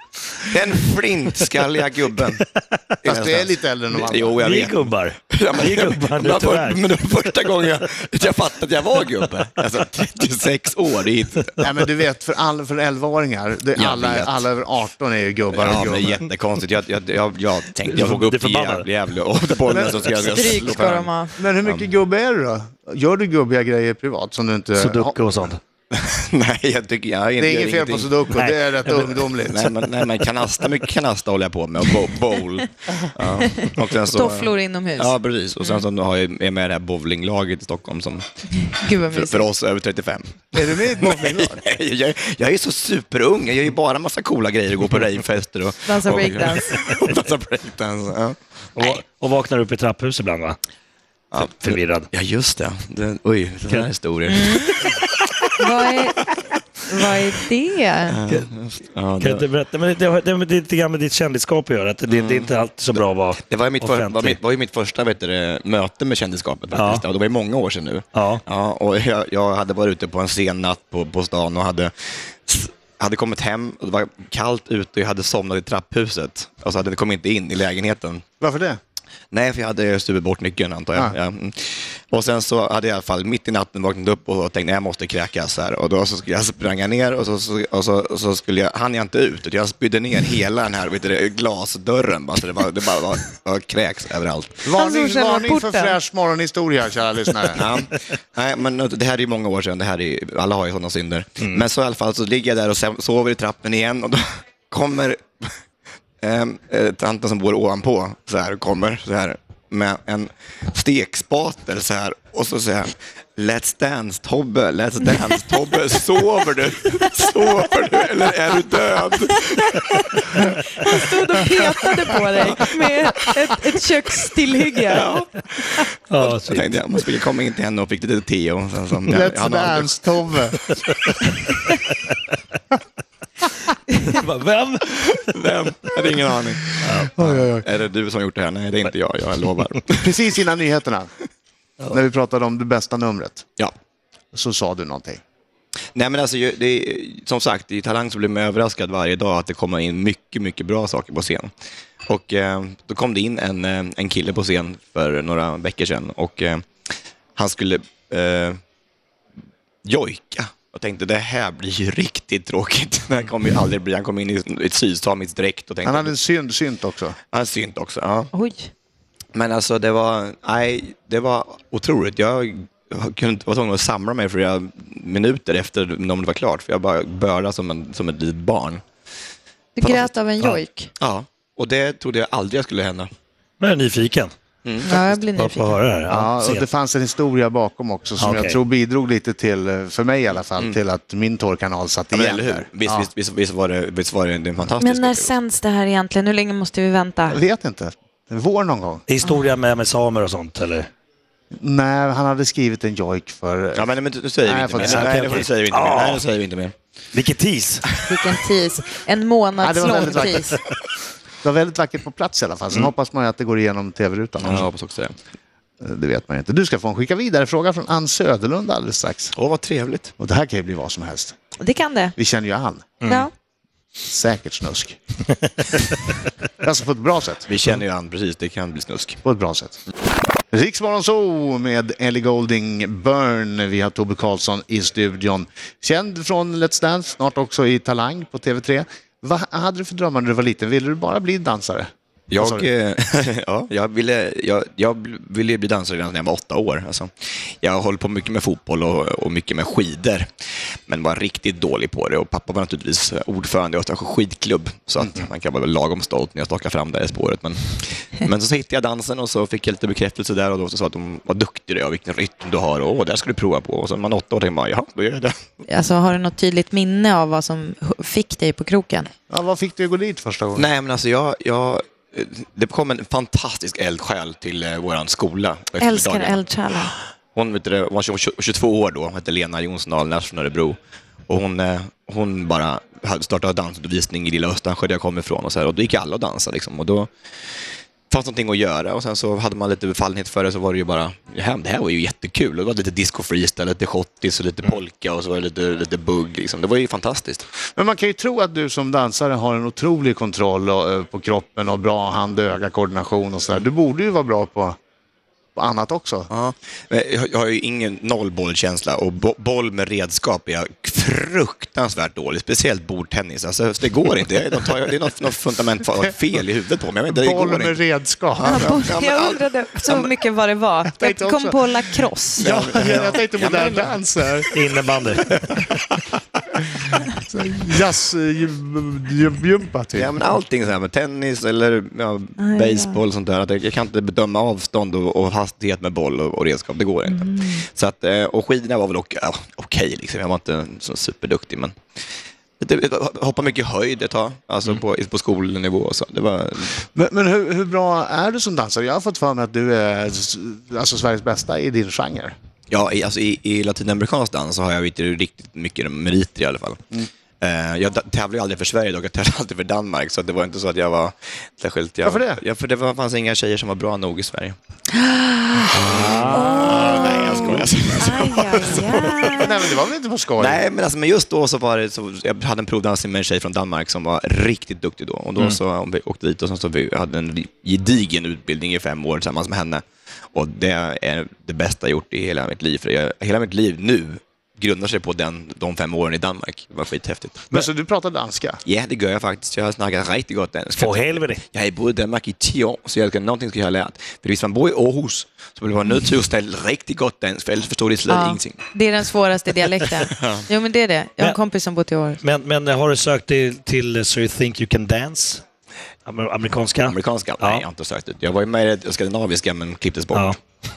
Den flintskalliga gubben. i Fast Let's det är Dance. lite äldre än de andra. Jo, jag Vi är vet. gubbar. Ja, men, Vi är gubbar men, nu det var, tyvärr. men det var första gången jag, jag fattade att jag var gubbe. Alltså 36 år, det är inte... Nej, men du vet, för, all, för 11-åringar, det, Jag alla, vet. alla över 18 är ju gubbar och Ja, gubbar. men jättekonstigt. Jag, jag, jag, jag tänkte jag får gå Du upp till förbannar. Gävle, Gävle och ta bollen så ska jag ska Stryk slå ska på de ha. Men hur mycket gubbe är du då? Gör du gubbiga grejer privat som du inte... Sudoku och sånt. Nej, jag tycker jag det är inget fel på sudoku, Nej. det är rätt ungdomligt. Nej, men, nej, men kanasta, mycket kanasta håller jag på med och bo- bowl. Ja. Och sen så, Tofflor inomhus. Ja, precis. Och sen så har jag, är jag med i det här bowlinglaget i Stockholm som Gud vad för, för mysigt. oss över 35. Är du med i ett Nej, bowlinglag? nej, jag, jag är så superung. Jag gör ju bara massa coola grejer och går på ravefester och... Dansar och- breakdance. och Dansar breakdance, ja. Och, och vaknar upp i trapphus ibland va? ja. Förvirrad. Ja, just det. det oj, sådana här historier. Vad är, vad är det? Ja, Kan jag det, inte berätta? Men det, har- det, men det är lite grann med ditt kändisskap att göra. Att det, det är inte alltid så bra att vara det var ju mitt, för, offentlig. var mitt, var ju mitt första vet du, det, möte med kändisskapet. Faktiskt. Ja. Och det var ju många år sedan nu. Ja. Ja, och jag, jag hade varit ute på en sen natt på, på stan och hade, s- hade kommit hem. Och det var kallt ute och jag hade somnat i trapphuset. Och så hade vi kommit inte in i lägenheten. Varför det? Nej, för jag hade stulit bort nyckeln antar jag. Ah. Ja. mm. Och sen så hade jag i alla fall mitt i natten vaknat upp och tänkte jag måste kräkas här. Och då så skulle jag sprang jag ner och så, så, och så, och så skulle jag, hann jag inte ut. utan Jag spydde ner hela den här vet du, det, glasdörren. Bara, så det, var, det bara var, var kräks överallt. Varning, som känner varning för porten. fräsch morgonhistoria, kära lyssnare. Ja. Nej, men det här är ju många år sedan. Det här är, ju- alla har ju sådana synder. Men så i alla fall så ligger jag där och sen sover i trappen igen och då kommer ehm, eh, tanten som bor ovanpå så här och kommer så här med en stekspatel så här och så säger han Let's dance Tobbe, let's dance Tobbe, sover du? Sover du eller är du död? Stod och petade på dig med ett, ett kökstillhygge. Ja, Så tänkte jag, man skulle komma in till henne och fick lite te och sen så, Let's dance-Tobbe. jag bara, vem? Vem? Jag hade ingen aning. Är det du som har gjort det här? Nej, det är inte jag, jag lovar. Precis innan nyheterna, när vi pratade om det bästa numret, Ja. så sa du någonting. Nej, men alltså, ju- det är, som sagt, i Talang så blir man överraskad varje dag att det kommer in mycket, mycket bra saker på scen. Och eh, då kom det in en, eh, en kille på scen för några veckor sedan och eh, han skulle eh, jojka. Jag tänkte det här blir ju riktigt tråkigt. Det här kommer ju aldrig bli. Han kom in i ett sydsamiskt dräkt och tänkte... Han hade en synd, synt också. han synt också. Ja. Oj. Men alltså det var, nej, det var otroligt. Jag kunde, inte- var tvungen att samla mig flera minuter efter om det var klart, för jag bara började som, en, som ett litet barn. Du grät av en jojk. Ja. Och det trodde jag aldrig skulle hända. Men jag är nyfiken Ja, jag blir på att få nyfiken. höra det här. Ja, och se. det fanns en historia bakom också som jag Okej. tror bidrog lite till, för mig i alla fall, till att min torrkanal satt igen. Mm. eller hur? där. Visst, Ja. visst, visst, visst var det, visst var det en fantastisk Men när upplevelse. sänds det här egentligen? Hur länge måste vi vänta? Jag vet inte. Vår någon gång? Historia med, med samer och sånt eller? Nej, han hade skrivit en jojk för... Ja, men, men nu säger vi Nej, inte jag får mer. inte Nej, nu säger säga. vi inte mer. Ah. Nej, nu säger vi inte mer. Vilket tis! Vilken tis. En Ja, det var månadslång väldigt vackert. tis. Det var väldigt vackert på plats i alla fall. Sen hoppas man ju att det går igenom tv-rutan. Mm. Ja, jag hoppas också det. Det vet man ju inte. Du ska få en skicka vidare fråga från Ann Söderlund alldeles strax. Åh, vad trevligt. Och det här kan ju bli vad som helst. Det kan det. Vi känner ju Ann. Ja. Säkert snusk. alltså på ett bra sätt. Vi känner ju an, precis. Det kan bli snusk. På ett bra sätt. Riksmorgon så med Ellie Golding Byrne. Vi har Tobbe Karlsson i studion. Känd från Let's Dance, snart också i Talang på TV3. Vad hade du för drömmar när du var liten? Ville du bara bli dansare? Vad sa Jag, du? eh, ja, jag, ville, jag, jag bl- ville bli dansare redan när jag var åtta år. Alltså, jag höll på mycket med fotboll och, och mycket med skidor, men var riktigt dålig på det. Och pappa var naturligtvis ordförande i Östersjö skidklubb, så att man kan vara lagom stolt när jag stakar fram det i spåret. Men, men så hittade jag dansen och så fick jag lite bekräftelse där och då så sa att de var duktig du är och vilken rytm du har och åh, det här ska du prova på. Och så när man var åtta år tänkte man, ja, då gör jag det. Alltså, har du något tydligt minne av vad som h- fick dig på kroken? Ja, vad fick du att gå dit första gången? Nej, men alltså jag, jag... Det kom en fantastisk eldsjäl till eh, vår skola. på Älskar eftermiddagen. eldsjälen. Hon vet du, det, var 22 år då, hette Lena Jonsson Alnäs från Örebro. Och hon, eh, hon bara hade startat dansundervisning i Lilla Östansjö där jag kom ifrån. Och, så här, och då gick alla och dansade. Liksom. Och då fanns någonting att göra och sen så hade man lite befallenhet för det så var det ju bara, "Jaha, det här var ju jättekul. Det var lite disco freestyle, lite schottis och lite polka och så var det lite, lite bugg. Liksom. Det var ju fantastiskt. Men man kan ju tro att du som dansare har en otrolig kontroll eh, på kroppen och bra hand-öga-koordination och sådär. Du borde ju vara bra på, på annat också. Ja. men Jag jag har ju ingen noll bollkänsla och bo- boll med redskap är jag fruktansvärt dålig, speciellt bordtennis. Alltså, så det går inte. Jag- de tar- Det är något, något fundamentalt fel i huvudet på mig. Jag vet inte, det Boll går med inte. redskap. Ja, ja, ja, men all- Jag undrade så mycket vad det var. Jag tänkte kom också. på lacrosse. Ja, jag tänkte på Ja, men- modern dans här. Innebandy. eh, Jazzgympa typ. Ja, men allting så här med tennis eller Ah, ja, baseball och sånt där. att jag- Jag kan inte bedöma avstånd och, och hastighet med boll och, och redskap. Det går Mm. inte. Så att, eh, och skidorna var väl ok- ja, okej, liksom. jag var inte så superduktig. Men det- jag hoppade mycket höjd ett tag, alltså Mm. på, på skolnivå. Och så. Det var, Men, men hur, hur bra är du som dansare? Jag har fått för mig att du är s- alltså, Sveriges bästa i din genre. ja, i, alltså, i, I latinamerikansk dans så har jag inte riktigt mycket meriter i alla fall. Mm. Eh, Jag da- tävlar ju aldrig för Sverige dock, jag tävlar alltid för Danmark, så att det var inte så att jag var särskilt... Jag, Varför det? Ja, för det var- fanns inga tjejer som var bra nog i Sverige. Aj, aj, aj. Nej, men det var väl inte på skoj? Nej, men, alltså, men just då så var det, så, jag hade en provdansning med en tjej från Danmark som var riktigt duktig då. Och då så vi åkte dit och sen så vi hade en gedigen utbildning i fem år tillsammans med henne. Och det är det bästa jag gjort i hela mitt liv. För jag, hela mitt liv nu grundar sig på den, de fem åren i Danmark. Det var skithäftigt. Men så du pratar danska? Ja, det gör jag faktiskt. Jag snackar riktigt gott danska. Få helvete. Jag har bott i Danmark i 10 år, så jag ska, någonting ska jag ha lärt. För om man bor i Aarhus så blir man nöjd till att snacka riktigt gott dansk, för annars förstår de slet Ja, ingenting. det är den svåraste dialekten. Jo, men det är det. Jag har en Men- kompis som bor i år. Men, men har du sökt till, till eh, So You Think You Can Dance? Amer- Amerikanska? Amerikanska? Ja. Nej, jag har inte sökt ut. Jag var ju med i det skandinaviska, men klipptes bort. Ja.